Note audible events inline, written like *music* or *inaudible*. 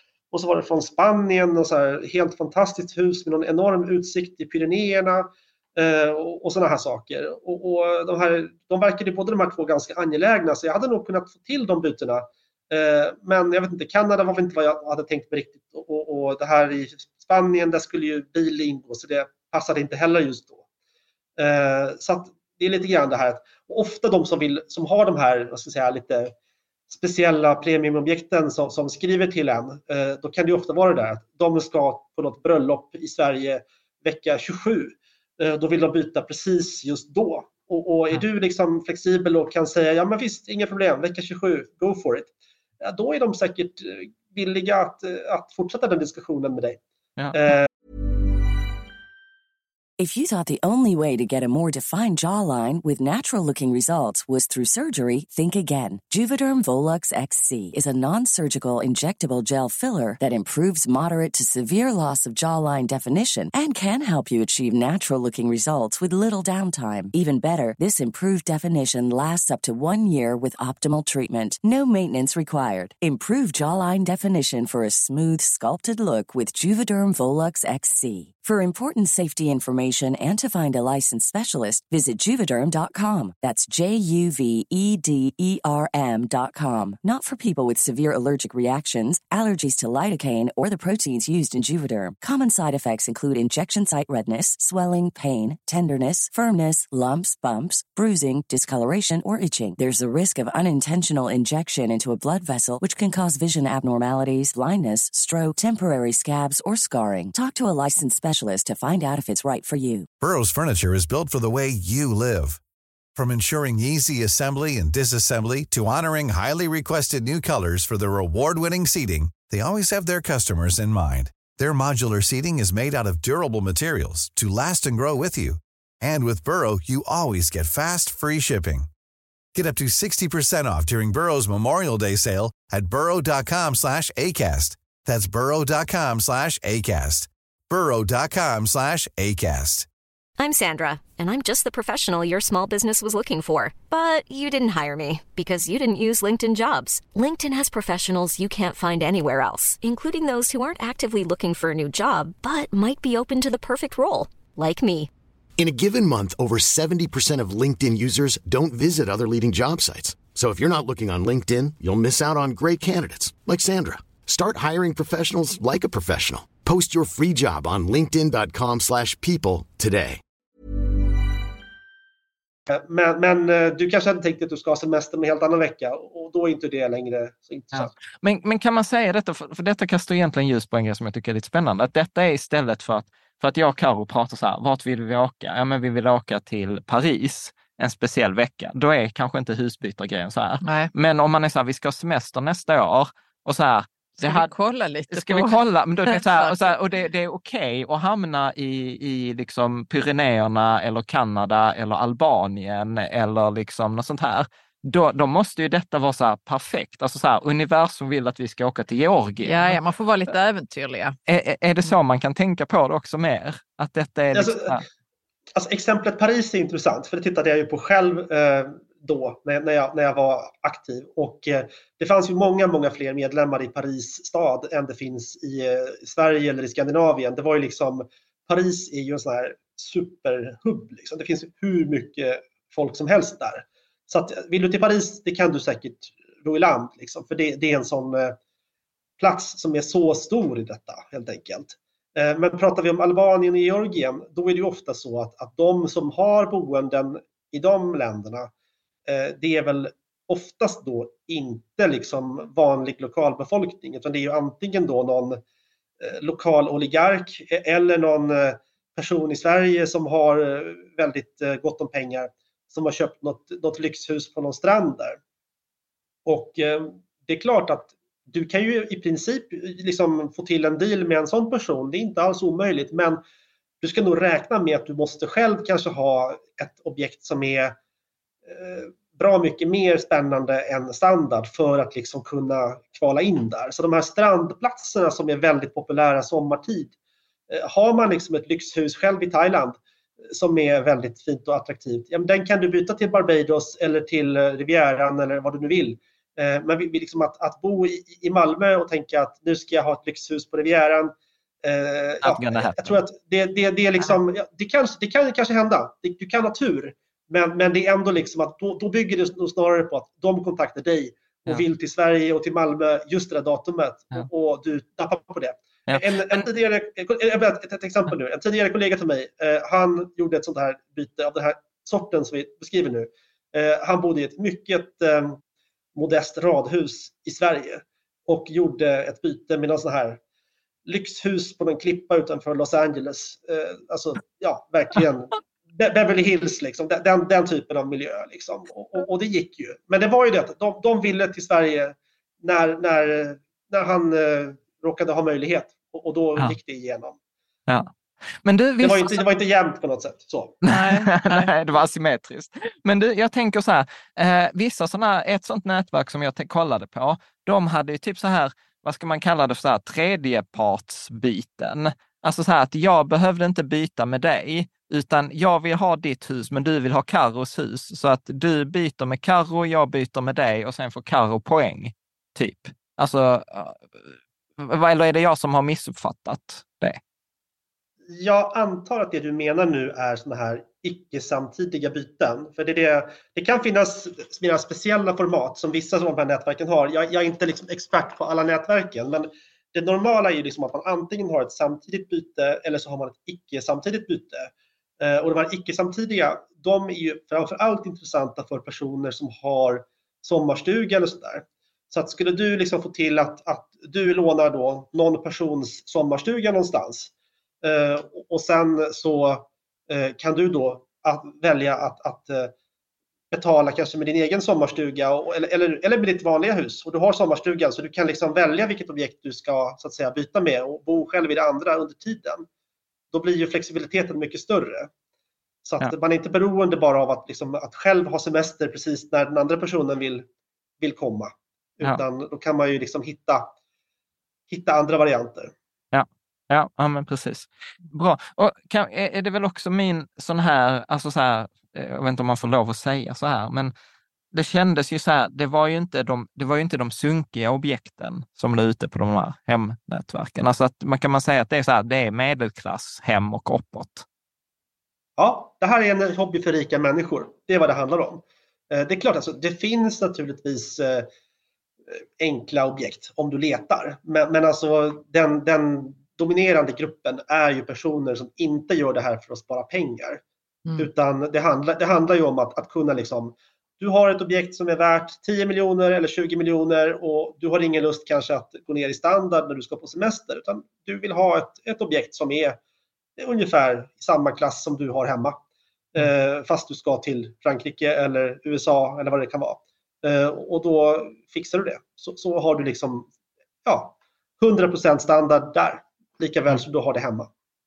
och så var det från Spanien, och så här, helt fantastiskt hus med någon enorm utsikt i Pyrenéerna eh, och, och sådana här saker. Och, och, de, här, de verkade båda de här två ganska angelägna så jag hade nog kunnat få till de bytena. Eh, men jag vet inte, Kanada var väl inte vad jag hade tänkt mig riktigt och, och det här i Spanien, där skulle ju bil ingå så det passade inte heller just då. Eh, så det är lite grann det här att ofta de som, vill, som har de här, vad ska säga, lite speciella premiumobjekten som, som skriver till en, eh, då kan det ofta vara det där att de ska på något bröllop i Sverige vecka 27. Eh, då vill de byta precis just då. Och, och är du liksom flexibel och kan säga ja men visst, inga problem, vecka 27, go for it. Ja, då är de säkert eh, villiga att, att fortsätta den diskussionen med dig. Ja. Eh, If you thought the only way to get a more defined jawline with natural looking results was through surgery, think again. Juvederm Volux XC is a non surgical injectable gel filler that improves moderate to severe loss of jawline definition and can help you achieve natural looking results with little downtime. Even better, this improved definition lasts up to one year with optimal treatment. No maintenance required. Improve jawline definition for a smooth, sculpted look with Juvederm Volux XC. For important safety information and to find a licensed specialist, visit juvederm.com. That's J U V E D E R M.com. Not for people with severe allergic reactions, allergies to lidocaine, or the proteins used in Juvederm. Common side effects include injection site redness, swelling, pain, tenderness, firmness, lumps, bumps, bruising, discoloration, or itching. There's a risk of unintentional injection into a blood vessel, which can cause vision abnormalities, blindness, stroke, temporary scabs, or scarring. Talk to a licensed specialist to find out if it's right for you. Burrow's furniture is built for the way you live. From ensuring easy assembly and disassembly to honoring highly requested new colors for their award-winning seating, they always have their customers in mind. Their modular seating is made out of durable materials to last and grow with you. And with Burrow, you always get fast, free shipping. Get up to 60% off during Burrow's Memorial Day sale at burrow.com slash ACAST. That's burrow.com slash ACAST. burrow.com slash ACAST. I'm Sandra, and I'm just the professional your small business was looking for. But you didn't hire me because you didn't use LinkedIn jobs. LinkedIn has professionals you can't find anywhere else, including those who aren't actively looking for a new job, but might be open to the perfect role, like me. In a given month, over 70% of LinkedIn users don't visit other leading job sites. So if you're not looking on LinkedIn, you'll miss out on great candidates like Sandra. Start hiring professionals like a professional. Post your free job on linkedin.com people today. Men, men, eh, du kanske hade tänkt att du ska ha semester med helt annan vecka och då är inte det längre så intressant. Ja. Men, men kan man säga detta, för, för detta kastar egentligen ljus på en grej som jag tycker är lite spännande, att detta är istället för att, för att jag och Karo pratar så här, vart vill vi åka? Ja, men vi vill åka till Paris en speciell vecka. Då är kanske inte husbytargrejen så här. Nej. Men om man är så här, vi ska ha semester nästa år och så här, Ska vi kolla lite? Ska på... vi kolla? Men då, det, *laughs* så här, och, så här, och det, det, är okej okay att hamna i, i liksom Pyrenéerna eller Kanada eller Albanien eller liksom något sånt här. Då, då måste ju detta vara så här perfekt. Alltså så här, universum vill att vi ska åka till Georgien. Ja, ja man får vara lite äventyrliga. Är, är det så man kan tänka på det också mer? Att detta är alltså, liksom alltså, exemplet Paris är intressant, för det tittade jag ju på själv. Eh, då när, när, jag, när jag var aktiv. Och eh, det fanns ju många, många fler medlemmar i Paris stad än det finns i eh, Sverige eller i Skandinavien. Det var ju liksom, Paris är ju en sån här superhubb. Liksom. Det finns hur mycket folk som helst där. Så att, vill du till Paris, det kan du säkert ro i land. Liksom, för det, det är en sån eh, plats som är så stor i detta helt enkelt. Men pratar vi om Albanien och Georgien, då är det ju ofta så att, att de som har boenden i de länderna, Eh, det är väl oftast då inte liksom vanlig lokalbefolkning, utan det är ju antingen då någon eh, lokal oligark e-, eller någon eh, person i Sverige som har väldigt gott om pengar som har köpt något, något lyxhus på någon strand där. Och det är klart att du kan ju i princip liksom få till en deal med en sån person. Det är inte alls omöjligt, men du ska nog räkna med att du måste själv kanske ha ett objekt som är bra mycket mer spännande än standard för att liksom kunna kvala in där. Så de här strandplatserna som är väldigt populära sommartid. Eh, har man liksom ett lyxhus själv i Thailand som är väldigt fint och attraktivt, ja, den kan du byta till Barbados eller till Rivieran eller vad du nu vill. Eh, men vi, vi liksom att, att bo i, i, Malmö och tänka att nu ska jag ha ett lyxhus på Rivieran. Eh, ja, jag tror att det, det, det, är liksom, det, kanske, det kan kanske hända. Du kan ha tur. Men, men det är ändå liksom att då, då bygger det snarare på att de kontaktar dig och ja. vill till Sverige och till Malmö just det där datumet ja. och, och, du nappar på det. Ja. En, en tidigare, ett, ett, exempel nu. En tidigare kollega till mig, eh, han gjorde ett sånt här byte av den här sorten som vi beskriver nu. Eh, han bodde i ett mycket eh, modest radhus i Sverige och gjorde ett byte med någon sån här lyxhus på någon klippa utanför Los Angeles. Eh, alltså, ja, verkligen *laughs* Beverly Hills, liksom, den, den typen av miljö. Liksom. Och, och, och, det gick ju. Men det var ju det att de, de ville till Sverige när, när, när han eh, råkade ha möjlighet och, och då ja. gick det igenom. Ja. Men du, det, var inte, det var inte jämnt på något sätt. Så. Nej, nej, det var asymmetriskt. Men du, jag tänker så här, eh, vissa sådana, ett sådant nätverk som jag kollade på, de hade ju typ så här, vad ska man kalla det för, så här, tredjepartsbyten. Alltså så här att jag behövde inte byta med dig, utan jag vill ha ditt hus, men du vill ha Carros hus. Så att du byter med Carro, jag byter med dig och sen får Carro poäng. Typ. Alltså, eh, eller är det jag som har missuppfattat det? jag antar att det du menar nu är sådana här icke-samtidiga byten. För det, det, det kan finnas mera speciella format som vissa av de här nätverken har. Jag, jag är inte liksom expert på alla nätverken, men det normala är ju liksom att man antingen har ett samtidigt byte eller så har man ett icke-samtidigt byte. Eh, och de här icke-samtidiga, de är ju framför allt intressanta för personer som har sommarstuga eller sådär. Så att skulle du liksom få till att, att du lånar då någon persons sommarstuga någonstans Eh, och sen så eh, kan du då att välja att, att eh, betala kanske med din egen sommarstuga och, eller, eller, eller med ditt vanliga hus. Och du har sommarstugan så du kan liksom välja vilket objekt du ska så att säga, byta med och bo själv i det andra under tiden. Då blir ju flexibiliteten mycket större. Så att ja. man är inte beroende bara av att, liksom, att själv ha semester precis när den andra personen vill, vill komma. Utan ja. då kan man ju liksom hitta, hitta andra varianter. Ja, ja men precis. Bra. Och kan, är det väl också min sån här, alltså så här, eh, jag vet inte om man får lov att säga så här, men det kändes ju så här, det var ju inte de, det var ju inte de sunkiga objekten som låg ute på de här hemnätverken. Alltså att man kan man säga att det är så här, det är medelklass, hem och uppåt. Ja, det här är en hobby för rika människor. Det är vad det handlar om. Eh, det är klart, alltså, det finns naturligtvis eh, enkla objekt om du letar. Men, men alltså den, den dominerande gruppen är ju personer som inte gör det här för att spara pengar. Mm. Utan det handlar, det handlar ju om att, att kunna liksom, du har ett objekt som är värt 10 miljoner eller 20 miljoner och du har ingen lust kanske att gå ner i standard när du ska på semester utan du vill ha ett, ett objekt som är ungefär i samma klass som du har hemma. Mm. Eh, fast du ska till Frankrike eller USA eller vad det kan vara. Eh, och då fixar du det. Så, så har du liksom ja, 100% standard där lika väl som du har det hemma.